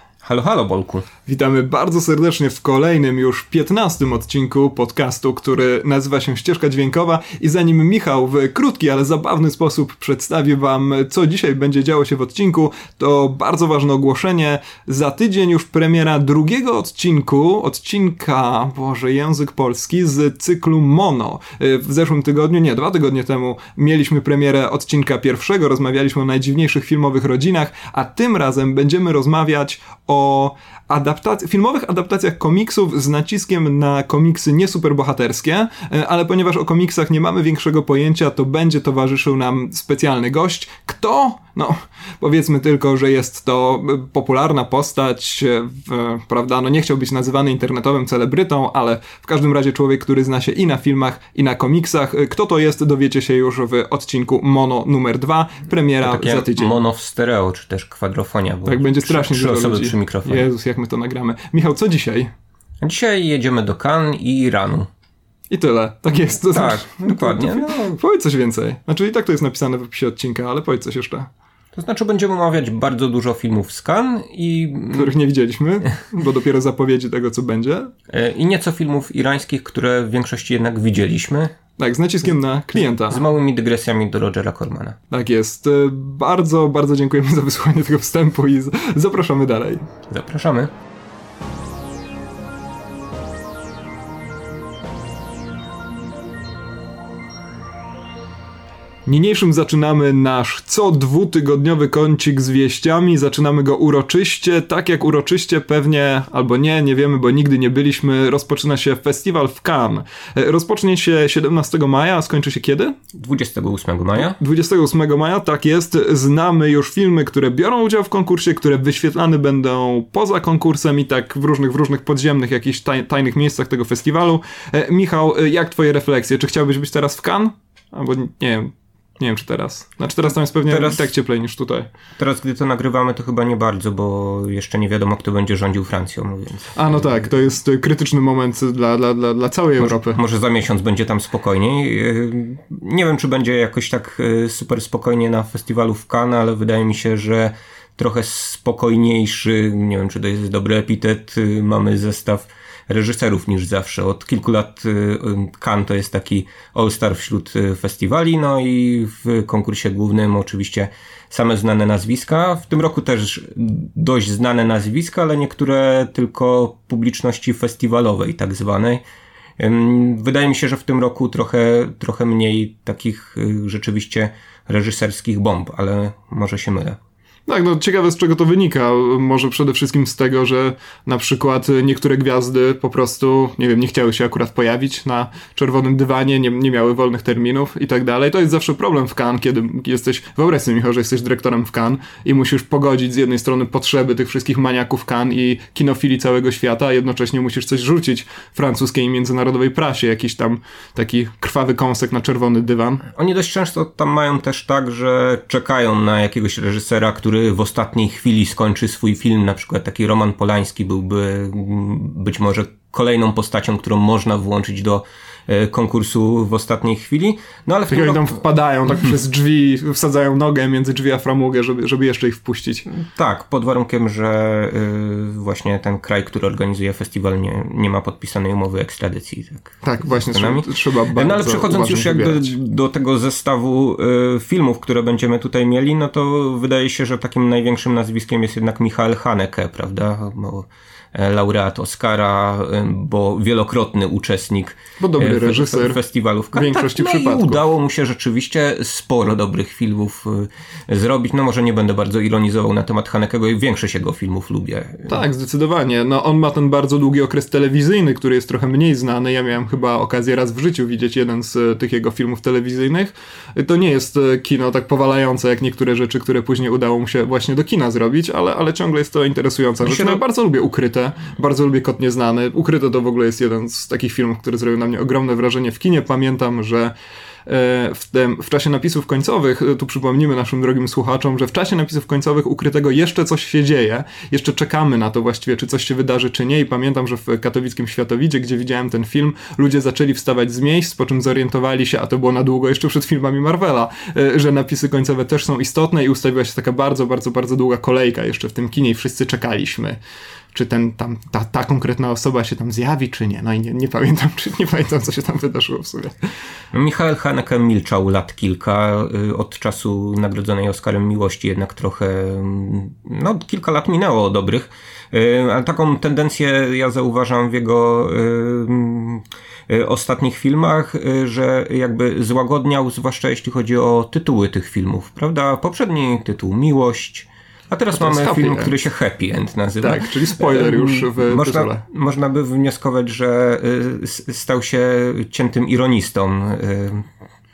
Halo, halo Bolku. Witamy bardzo serdecznie w kolejnym już 15 odcinku podcastu, który nazywa się Ścieżka Dźwiękowa i zanim Michał w krótki, ale zabawny sposób przedstawi wam, co dzisiaj będzie działo się w odcinku, to bardzo ważne ogłoszenie. Za tydzień już premiera drugiego odcinku, odcinka, Boże, język polski, z cyklu Mono. W zeszłym tygodniu, nie, dwa tygodnie temu mieliśmy premierę odcinka pierwszego, rozmawialiśmy o najdziwniejszych filmowych rodzinach, a tym razem będziemy rozmawiać o adaptac filmowych adaptacjach komiksów z naciskiem na komiksy nie superbohaterskie, e, ale ponieważ o komiksach nie mamy większego pojęcia, to będzie towarzyszył nam specjalny gość. Kto? No, powiedzmy tylko, że jest to e, popularna postać, e, prawda, no nie chciał być nazywany internetowym celebrytą, ale w każdym razie człowiek, który zna się i na filmach, i na komiksach. Kto to jest, dowiecie się już w odcinku Mono numer 2, premiera za tydzień. Mono w stereo, czy też kwadrofonia. tak, będzie strasznie trzy, trzy osoby ludzi. przy mikrofonie. Jezus, jak my to nagramy. Michał, co dzisiaj? Dzisiaj jedziemy do Cannes i Iranu. I tyle. Tak jest. To Tak, znaczy, dokładnie. No, Powiedz coś więcej. Znaczy i tak to jest napisane w opisie odcinka, ale powiedz coś jeszcze. to znaczy będziemy omawiać bardzo dużo filmów Cannes i, Których nie widzieliśmy, bo dopiero zapowiedzi tego, co będzie. e, i nieco filmów irańskich, które w większości jednak widzieliśmy. Tak, z naciskiem na klienta. Z małymi dygresjami do Rogera Cormana. Tak jest. E, Bardzo, bardzo dziękujemy za wysłanie tego wstępu i zapraszamy dalej. Zapraszamy. Niniejszym zaczynamy nasz co dwutygodniowy kącik z wieściami. Zaczynamy go uroczyście, tak jak uroczyście pewnie, albo nie, nie wiemy, bo nigdy nie byliśmy. Rozpoczyna się festiwal w Cannes. E, Rozpocznie się 17 maja, a skończy się kiedy? 28 maja. 28 maja, tak jest. Znamy już filmy, które biorą udział w konkursie, które wyświetlane będą poza konkursem i tak w różnych, w różnych podziemnych, jakichś taj, tajnych miejscach tego festiwalu. E, Michał, e, jak twoje refleksje? Czy chciałbyś być teraz w Cannes? Albo nie wiem. Nie wiem, czy teraz. Znaczy teraz tam jest pewnie Teraz- tak cieplej niż tutaj. Teraz, gdy to nagrywamy, to chyba nie bardzo, bo jeszcze nie wiadomo, kto będzie rządził Francją, więc A no tak, to jest e, krytyczny moment dla, dla, dla, dla całej Europy. może za miesiąc będzie tam spokojniej. Yy, Nie wiem, czy będzie jakoś tak yy, super spokojnie na festiwalu w Cannes, ale wydaje mi się, że trochę spokojniejszy, nie wiem, czy to jest dobry epitet, mamy zestaw reżyserów niż zawsze. Od kilku lat yy, Cannes to jest taki all-star wśród yy, festiwali, no i w konkursie głównym oczywiście same znane nazwiska. W tym roku też dość znane nazwiska, ale niektóre tylko publiczności festiwalowej tak zwanej. Wydaje mi się, że w tym roku trochę, trochę mniej takich y, rzeczywiście reżyserskich bomb, ale może się mylę. Tak, no ciekawe z czego to wynika. Może przede wszystkim z tego, że na przykład niektóre gwiazdy po prostu, nie wiem, nie chciały się akurat pojawić na czerwonym dywanie, nie, nie miały wolnych terminów i tak dalej. To jest zawsze problem w Cannes, kiedy jesteś, wyobraź sobie Michał, że jesteś dyrektorem w Cannes i musisz pogodzić z jednej strony potrzeby tych wszystkich maniaków Cannes i kinofili całego świata, a jednocześnie musisz coś rzucić francuskiej i międzynarodowej prasie, jakiś tam taki krwawy kąsek na czerwony dywan. Oni dość często tam mają też tak, że czekają na jakiegoś reżysera, który w ostatniej chwili skończy swój film. Na przykład taki Roman Polański byłby mm, być może kolejną postacią, którą można włączyć do konkursu w ostatniej chwili. No ale w Tak tym oni tam roku, wpadają tak przez drzwi, wsadzają nogę między drzwi a framugę, żeby, żeby jeszcze ich wpuścić. tak, pod warunkiem, że y, właśnie ten kraj, który organizuje festiwal nie, nie ma podpisanej umowy ekstradycji. Tak, Tak, właśnie, nami. trzeba, bardzo No ale przechodząc już jakby do tego zestawu y, filmów, które będziemy tutaj mieli, no to wydaje się, że takim największym nazwiskiem jest jednak Michael Haneke, prawda? Bo e, laureat Oscara, y, bo wielokrotny uczestnik Bo dobry e, reżyser fe- festiwalów. w większości tak, no przypadków. I udało mu się rzeczywiście sporo dobrych filmów zrobić. No może nie będę bardzo ironizował na temat Hanekego i większość jego filmów lubię. Tak, zdecydowanie. No on ma ten bardzo długi okres telewizyjny, który jest trochę mniej znany. Ja miałem chyba okazję raz w życiu widzieć jeden z e, tych jego filmów telewizyjnych. To nie jest e, kino tak powalające jak niektóre rzeczy, które później udało mu się właśnie do kina zrobić, ale, ale ciągle jest to interesująca rzecz. się na- bardzo lubię Ukryte, bardzo lubię Kot Nieznany. Ukryte to w ogóle jest jeden z takich filmów, który zrobił na mnie ogromne wrażenie w kinie. Pamiętam, że w, tym, w czasie napisów końcowych, tu przypomnimy naszym drogim słuchaczom, że w czasie napisów końcowych ukrytego jeszcze coś się dzieje, jeszcze czekamy na to właściwie, czy coś się wydarzy, czy nie i pamiętam, że w katowickim Światowidzie, gdzie widziałem ten film, ludzie zaczęli wstawać z miejsc, po czym zorientowali się, a to było na długo jeszcze przed filmami Marvela, że napisy końcowe też są istotne i ustawiła się taka bardzo, bardzo, bardzo długa kolejka jeszcze w tym kinie i wszyscy czekaliśmy czy ten tam, ta, ta konkretna osoba się tam zjawi, czy nie. No i nie, nie pamiętam, czy nie pamiętam, co się tam wydarzyło w sumie. Michael Haneke milczał lat kilka, y, od czasu nagrodzonej Oscarem Miłości jednak trochę, mm, no kilka lat minęło dobrych, y, ale taką tendencję ja zauważam w jego y, ostatnich filmach, że jakby złagodniał, zwłaszcza jeśli chodzi o tytuły tych filmów, prawda? Poprzedni tytuł Miłość, a teraz mamy film, który się Happy End nazywa. Tak, czyli spoiler już w można, tytule. Można by wnioskować, że y, stał się ciętym ironistą y,